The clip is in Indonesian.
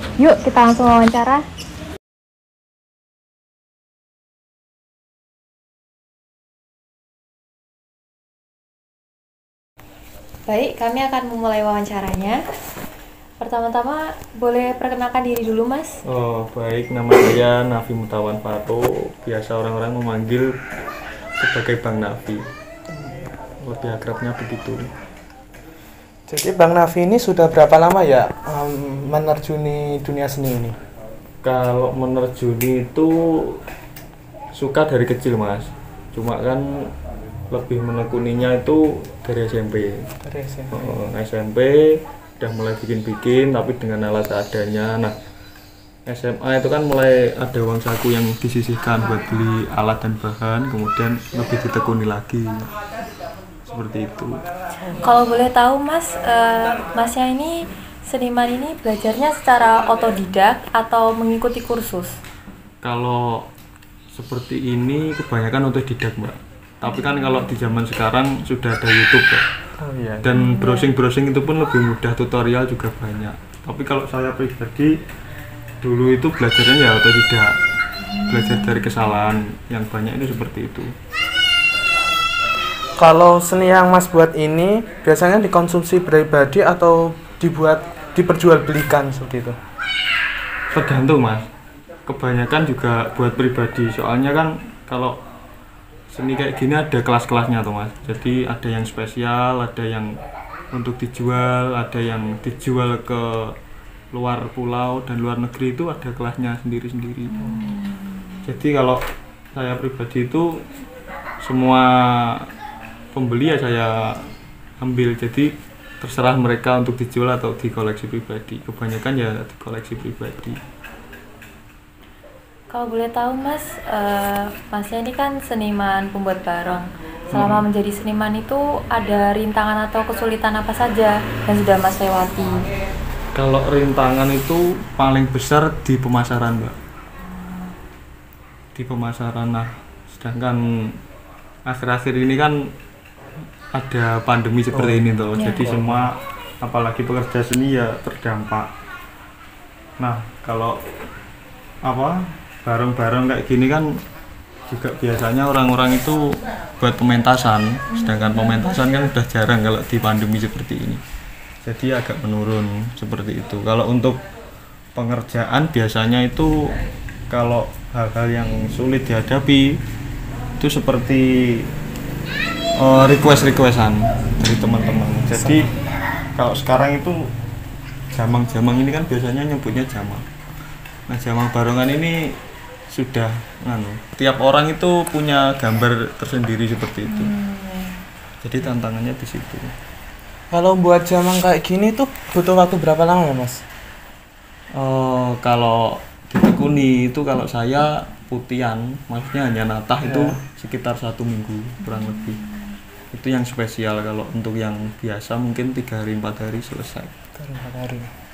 Yuk, kita langsung wawancara. Baik, kami akan memulai wawancaranya. Pertama-tama, boleh perkenalkan diri dulu, Mas? Oh, baik. Nama saya Nafi Mutawan Fato. Biasa orang-orang memanggil sebagai Bang Nafi. Lebih akrabnya begitu. Jadi Bang Nafi ini sudah berapa lama ya em, menerjuni dunia seni ini? Kalau menerjuni itu suka dari kecil, Mas. Cuma kan lebih menekuninya itu dari SMP. Dari SMP. Oh, SMP udah mulai bikin-bikin tapi dengan alat seadanya. Nah, SMA itu kan mulai ada uang saku yang disisihkan buat beli alat dan bahan, kemudian lebih ditekuni lagi. Seperti itu. Kalau boleh tahu, Mas, eh, Masnya ini seniman ini belajarnya secara otodidak atau mengikuti kursus? Kalau seperti ini kebanyakan untuk didak, Mbak. Tapi kan kalau di zaman sekarang sudah ada YouTube, Mbak. Oh iya. Dan browsing-browsing itu pun lebih mudah, tutorial juga banyak. Tapi kalau saya pribadi dulu itu belajarnya ya otodidak. Belajar dari kesalahan yang banyak itu seperti itu. Kalau seni yang Mas buat ini biasanya dikonsumsi pribadi atau dibuat diperjualbelikan seperti itu? tergantung mas kebanyakan juga buat pribadi soalnya kan kalau seni kayak gini ada kelas-kelasnya tuh mas jadi ada yang spesial ada yang untuk dijual ada yang dijual ke luar pulau dan luar negeri itu ada kelasnya sendiri-sendiri. Jadi kalau saya pribadi itu semua pembeli ya saya ambil. Jadi terserah mereka untuk dijual atau di koleksi pribadi. Kebanyakan ya di koleksi pribadi. Kalau boleh tahu, Mas, eh, Masnya ini kan seniman pembuat barong. Selama menjadi seniman itu ada rintangan atau kesulitan apa saja yang sudah Mas lewati? Kalau rintangan itu paling besar di pemasaran, Mbak. Di pemasaran. Nah, sedangkan akhir-akhir ini kan ada pandemi seperti ini tuh. Iya. Jadi semua apalagi pekerja seni ya terdampak. Nah, kalau apa? Barang-barang kayak gini kan juga biasanya orang-orang itu buat pementasan, sedangkan pementasan kan udah jarang kalau di pandemi seperti ini jadi agak menurun seperti itu. Kalau untuk pengerjaan biasanya itu kalau hal-hal yang sulit dihadapi itu seperti eh, request-requestan dari teman-teman. Jadi kalau sekarang itu jamang-jamang ini kan biasanya nyebutnya jamang. Nah jamang barongan ini sudah nganu tiap orang itu punya gambar tersendiri seperti itu. Jadi tantangannya di situ Kalau buat jamang kayak gini tuh butuh waktu berapa lama ya Mas? Oh, kalau ditekuni itu kalau saya putian, maksudnya hanya natah itu Ya. sekitar satu minggu kurang lebih. Itu yang spesial kalau untuk yang biasa mungkin tiga hari empat hari selesai. Baru empat hari.